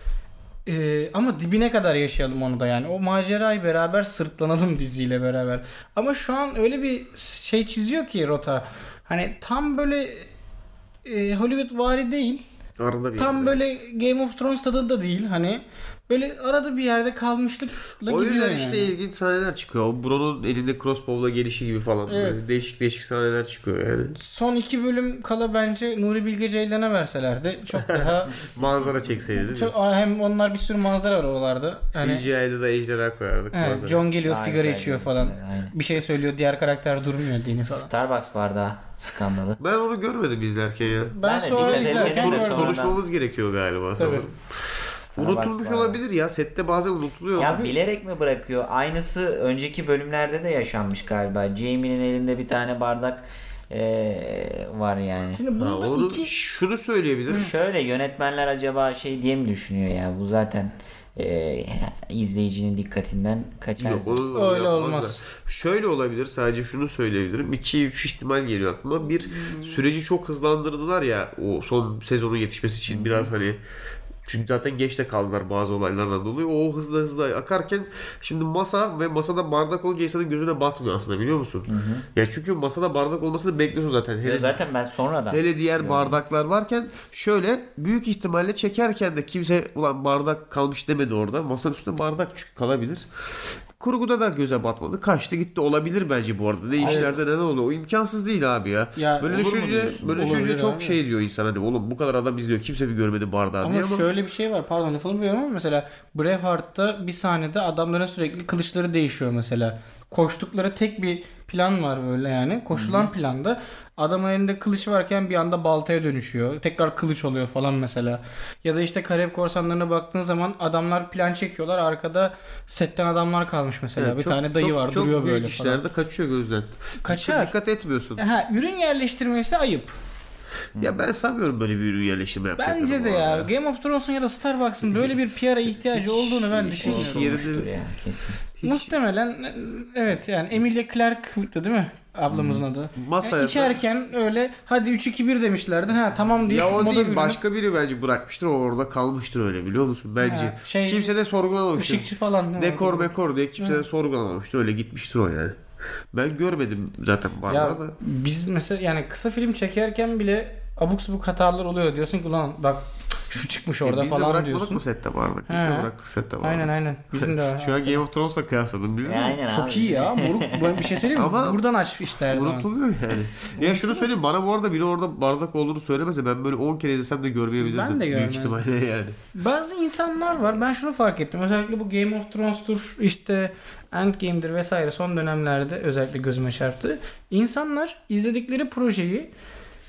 e, ama dibine kadar yaşayalım onu da yani. O macerayı beraber sırtlanalım diziyle beraber. Ama şu an öyle bir şey çiziyor ki rota. Hani tam böyle e, Hollywood vari değil. Arada bir Tam yerde. böyle Game of Thrones tadı da değil hani. Böyle arada bir yerde kalmışlıkla O gidiyor yüzden yani. işte ilginç sahneler çıkıyor. O Bron'un elinde crossbow'la gelişi gibi falan. Evet. Böyle değişik değişik sahneler çıkıyor yani. Son iki bölüm kala bence Nuri Bilge Ceylan'a verselerdi çok daha Manzara çekseydi değil mi? çok hem onlar bir sürü manzara var oralarda. Hani CGI'de de ejderha koyardık. evet, manzara. John geliyor Daha sigara güzel içiyor görüntüler, falan. aynen. Bir şey söylüyor diğer karakter durmuyor dini falan. Starbucks bardağı skandalı. Ben onu görmedim izlerken ya. Ben, Ben de sonra dikkat izlerken etmedim de Konuş- gördüm. sonra- konuşmamız gerekiyor galiba Tabii. sanırım. Starbucks Unutulmuş bardağı. olabilir ya. Sette bazen unutuluyor. Ya bilerek mi bırakıyor? Aynısı önceki bölümlerde de yaşanmış galiba. Jamie'nin elinde bir tane bardak eee, var yani. Şimdi Ha, bunda onu, iki Şunu söyleyebilir. Şöyle yönetmenler acaba şey diye mi düşünüyor ya? Bu zaten eee, izleyicinin dikkatinden kaçar. Yok, onu- onu Öyle yapmazlar. olmaz. Şöyle olabilir sadece şunu söyleyebilirim. 2 3 ihtimal geliyor aklıma. Bir süreci çok hızlandırdılar ya o son sezonun yetişmesi için biraz hani çünkü zaten geç de kaldılar bazı olaylardan dolayı. O hızla hızla akarken şimdi masa ve masada bardak olunca insanın gözüne batmıyor aslında biliyor musun? Ya çünkü masada bardak olmasını bekliyorsun zaten. Hele Ya zaten ben sonradan Hele diğer bardaklar varken şöyle büyük ihtimalle çekerken de kimse ulan bardak kalmış demedi orada. Masanın üstünde bardak çünkü kalabilir. Kurguda da göze batmadı. Kaçtı gitti. Olabilir bence bu arada. Ne işlerde neden oluyor? O imkansız değil abi ya. Ya böyle olur mu düşünce, diyorsun? böyle düşünce Olabilir çok abi. şey diyor insan. Hani oğlum bu kadar adam izliyor. Kimse bir görmedi bardağı Ama diye ama. şöyle bir şey var pardon lafını biliyorum ama mesela Braveheart'ta bir sahnede adamların sürekli kılıçları değişiyor mesela. Koştukları tek bir plan var böyle yani. Koşulan planda adamın elinde kılıç varken bir anda baltaya dönüşüyor. Tekrar kılıç oluyor falan mesela. Ya da işte Karayip Korsanları'na baktığın zaman adamlar plan çekiyorlar. Arkada setten adamlar kalmış mesela. Evet, bir çok- tane dayı çok- var çok duruyor büyük böyle işlerde falan. kaçıyor gözden. Kaçar. Eh. Dikkat etmiyorsun. Ha, ürün yerleştirmesi ayıp. Ya ben sanmıyorum böyle bir ürün yerleştirme yapacaklarını Bence de bu ya, arada. Game of Thrones'un ya da Starbucks'ın böyle bir PR'a ihtiyacı olduğunu ben hiç- düşünmüyorum. Yerinde- Olmuştur ya kesin. Hiç Muhtemelen e, evet yani Emilia Clarke'tı değil mi? Ablamızın adı. masaya Yani içerken öyle hadi 3 2 1 demişlerdi. Ha tamam diye Ya o moda değil bürünüp başka biri bence bırakmıştır o orada kalmıştır öyle biliyor musun bence. Ha, şey- kimse de sorgulamamıştır. ışıkçı falan. ne Dekor vardı? mekor diye kimse de sorgulamamıştır öyle gitmiştir o yani. Ben görmedim zaten Ya bardağı da. biz mesela yani kısa film çekerken bile abuk subuk hatalar oluyor. Diyorsun ki ulan bak şu çıkmış orada E, biz de falan bırakmadık diyorsun. mı sette bardak? Biz He. de bıraktık sette bardak. Aynen aynen. Bizim de var. Şu an Game of Thrones'la kıyasladım biliyor musun? Aynen abi. Çok iyi ya. Moruk ben bir şey söyleyeyim mi? Ama Buradan aç işte her zaman. Unutuluyor yani. ya şunu söyleyeyim bana bu arada biri orada bardak olduğunu söylemese ben böyle 10 kere izlesem de görmeyebilirdim. Ben de Büyük görmezdim. ihtimalle yani. Bazı insanlar var. Ben şunu fark ettim. Özellikle bu Game of Thrones'tur, işte Endgame'dir vesaire son dönemlerde özellikle gözüme çarptı. İnsanlar izledikleri projeyi